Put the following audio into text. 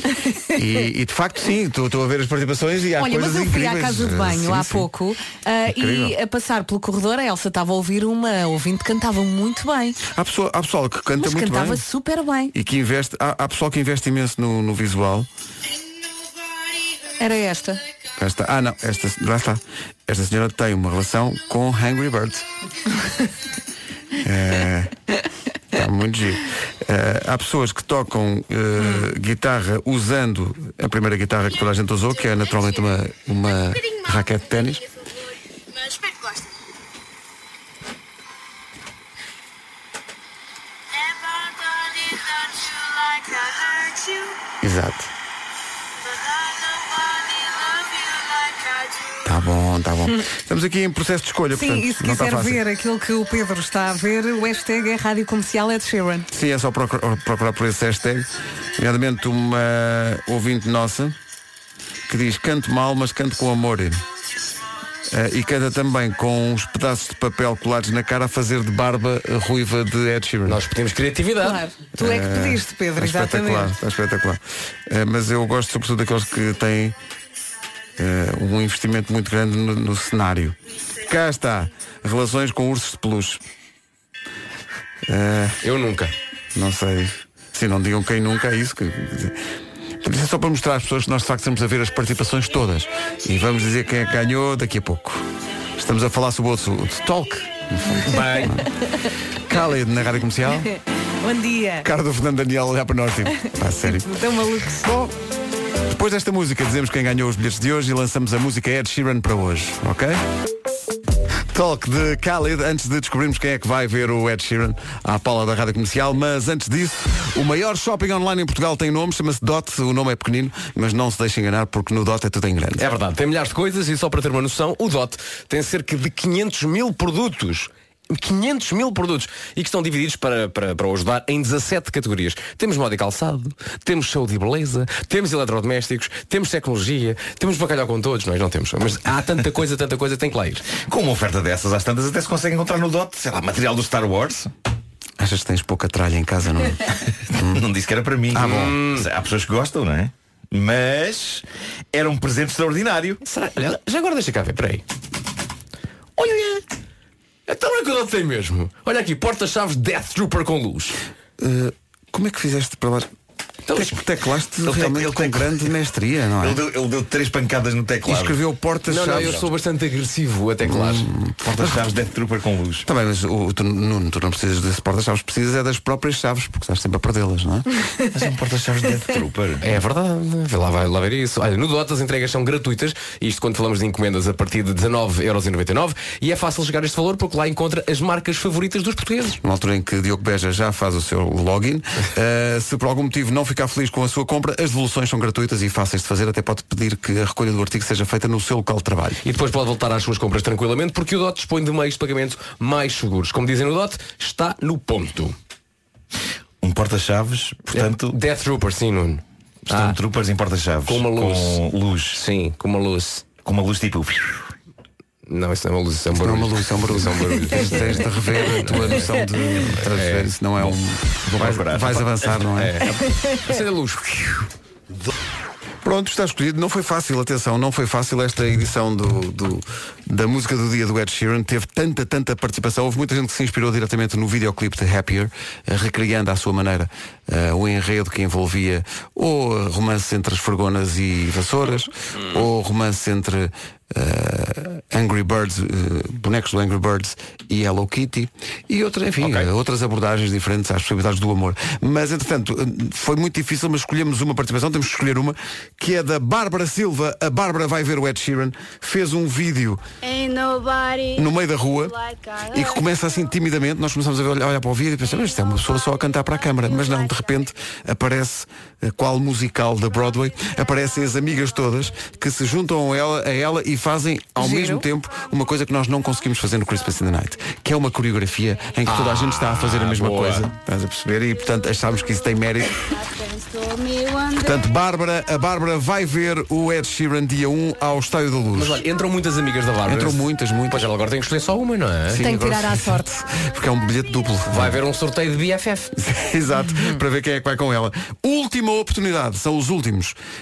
E, e de facto sim, estou estou a ver as participações e há Olha, coisas mas eu fui à incríveis. casa de Eh, banho sim, há sim. pouco ah, e Incrível. a passar pelo corredor a Elsa estava a ouvir uma ouvinte que cantava muito bem. Há pessoal, há pessoal que canta mas muito cantava bem super bem. e que investe, há, há pessoal que investe imenso no, no visual. Era esta. Cá está. ah não, esta, lá está. Esta senhora tem uma relação com Hungry Birds. É, Está muito giro. Eh, há pessoas que tocam eh, guitarra usando a primeira guitarra que toda a gente usou, que é naturalmente uma, uma raquete de ténis. Espero que gostem. Exato. Tá bom, tá bom. Estamos aqui em processo de escolha, Sim, portanto. e se não está quiser fácil. ver aquilo que o Pedro está a ver, o hashtag é Rádio Comercial Ed Sheeran. Sim, é só procurar, procurar por esse hashtag. Nomeadamente uma ouvinte nossa que diz canto mal, mas canto com amor. Eh, e canta também com uns pedaços de papel colados na cara a fazer de barba a ruiva de Ed Sheeran. Nós pedimos criatividade. Claro. Tu é que pediste, Pedro, está Ah, Espetacular, exatamente. está espetacular. Eh, mas eu gosto sobretudo daqueles que têm eh, um investimento muito grande no, no cenário. Cá está. Relações com ursos de peluche. eu nunca. Não sei. Sim, não digam quem nunca é isso. Que... Por isso é só para mostrar às pessoas que nós de facto estamos a ver as participações todas. E vamos dizer quem é que ganhou daqui a pouco. Estamos a falar sobre o outro o Talk. Bem. Khaled na rádio comercial. Bom dia. Cara do Fernando Daniel a olhar para nós tipo. Pá, sério. Tão malucos. Bom, Depois desta música dizemos quem ganhou os bilhetes de hoje e lançamos a música Ed Sheeran para hoje, ok? Talk de Khaled, antes de descobrirmos quem é que vai ver o Ed Sheeran à Paula da Rádio Comercial, mas antes disso, o maior shopping online em Portugal tem nome, chama-se DOT, o nome é pequenino, mas não se deixe enganar porque no DOT é tudo em grande. É verdade, tem milhares de coisas e só para ter uma noção, o DOT tem cerca de 500 mil produtos. 500 mil produtos e que estão divididos para, para, para o ajudar em 17 categorias. Temos moda e calçado, temos saúde e beleza, temos eletrodomésticos, temos tecnologia, temos bacalhau com todos, nós não temos, mas há tanta coisa, tanta coisa, tem que lá ir. Com uma oferta dessas, às tantas até se consegue encontrar no DOT, sei lá, material do Star Wars. Achas que tens pouca tralha em casa, não é? Hum. não disse que era para mim. Ah, bom. Há pessoas que gostam, não é? Mas era um presente extraordinário. Olha, já agora deixa cá ver, peraí. Olha! Então não é que o DOT tem mesmo. Olha aqui, porta-chaves Death Trooper com luz. Eh, como é que fizeste para lá? Então, Tec- teclaste realmente com grande mestria, Ah. não é? Ele deu, ele deu três pancadas no teclado. E escreveu porta-chaves. Não, não, eu sou bastante agressivo até que lá. Porta-chaves Death Trooper com luz. Está bem, mas o, tu, Nuno, tu não precisas desse porta-chaves, precisas é das próprias chaves, porque estás sempre a perdê-las, não é? Mas é um porta-chaves Death Trooper. É verdade, vê lá, vai lá ver isso. Olha, no Dota as entregas são gratuitas, isto quando falamos de encomendas a partir de 19,99€ e é fácil chegar a este valor porque lá encontra as marcas favoritas dos portugueses. Na altura em que Diogo Beja já faz o seu login, eh, se por algum motivo não ficar feliz com a sua compra, as devoluções são gratuitas e fáceis de fazer, até pode pedir que a recolha do artigo seja feita no seu local de trabalho. E depois pode voltar às suas compras tranquilamente porque o DOT dispõe de meios de pagamento mais seguros. Como dizem no DOT, está no ponto. É Um porta-chaves, portanto. É. Death Trooper, sim, Nuno. Ah, Ah. Estão troopers em porta-chaves. Com uma luz. Com luz. Sim, com uma luz. Com uma luz tipo. Não, isso não é uma luz, isso é um Isto não é barulho. uma luz, isso é um barulho. Isso Tens- tens de rever é a tua noção de- estás a ver, isso não é um- vais- vais avançar, não é? Acende a luz. Pronto, está escolhido. Não foi fácil, atenção, não foi fácil esta edição do, do- da música do dia do Ed Sheeran. Teve tanta, tanta participação. Houve muita gente que se inspirou diretamente no videoclipe de Happier, eh, recriando à sua maneira eh, o enredo que envolvia ou eh, romance entre as fregonas e vassouras, ou romance entre eh, Angry Birds, eh, bonecos do Angry Birds e Hello Kitty, e outra, enfim, eh, outras abordagens diferentes às possibilidades do amor. Mas, entretanto, eh, foi muito difícil, mas escolhemos uma participação, temos que escolher uma, que é da Bárbara Silva. A Bárbara vai ver o Ed Sheeran, fez um vídeo Ain't nobody no meio da rua like I e que começa assim timidamente, nós começamos a ver- olhar para o vídeo e pensamos, "Mas isto é uma pessoa só a cantar para a câmara, mas não, de repente aparece eh, qual musical da Broadway, aparecem as amigas todas que se juntam a ela, a ela e fazem ao Giro. mesmo tempo uma coisa que nós não conseguimos fazer no Christmas in the Night, que é uma coreografia em que toda a gente está a fazer Ah, a mesma boa. coisa. Estás a perceber? E portanto achámos que isso tem mérito. friends told me one day. Portanto, Bárbara, a Bárbara vai ver o Ed Sheeran dia 1 ao Estádio da Luz. Mas olha, entram muitas amigas da Bárbara. Entram muitas, muitas. Pois ela agora tem que escolher só uma, não é? Sim, Tem que agora tirar à sim. sorte. Porque é um bilhete duplo. Vai haver um sorteio de BFF. Exato, para ver quem é que vai com ela. Última oportunidade, são os últimos.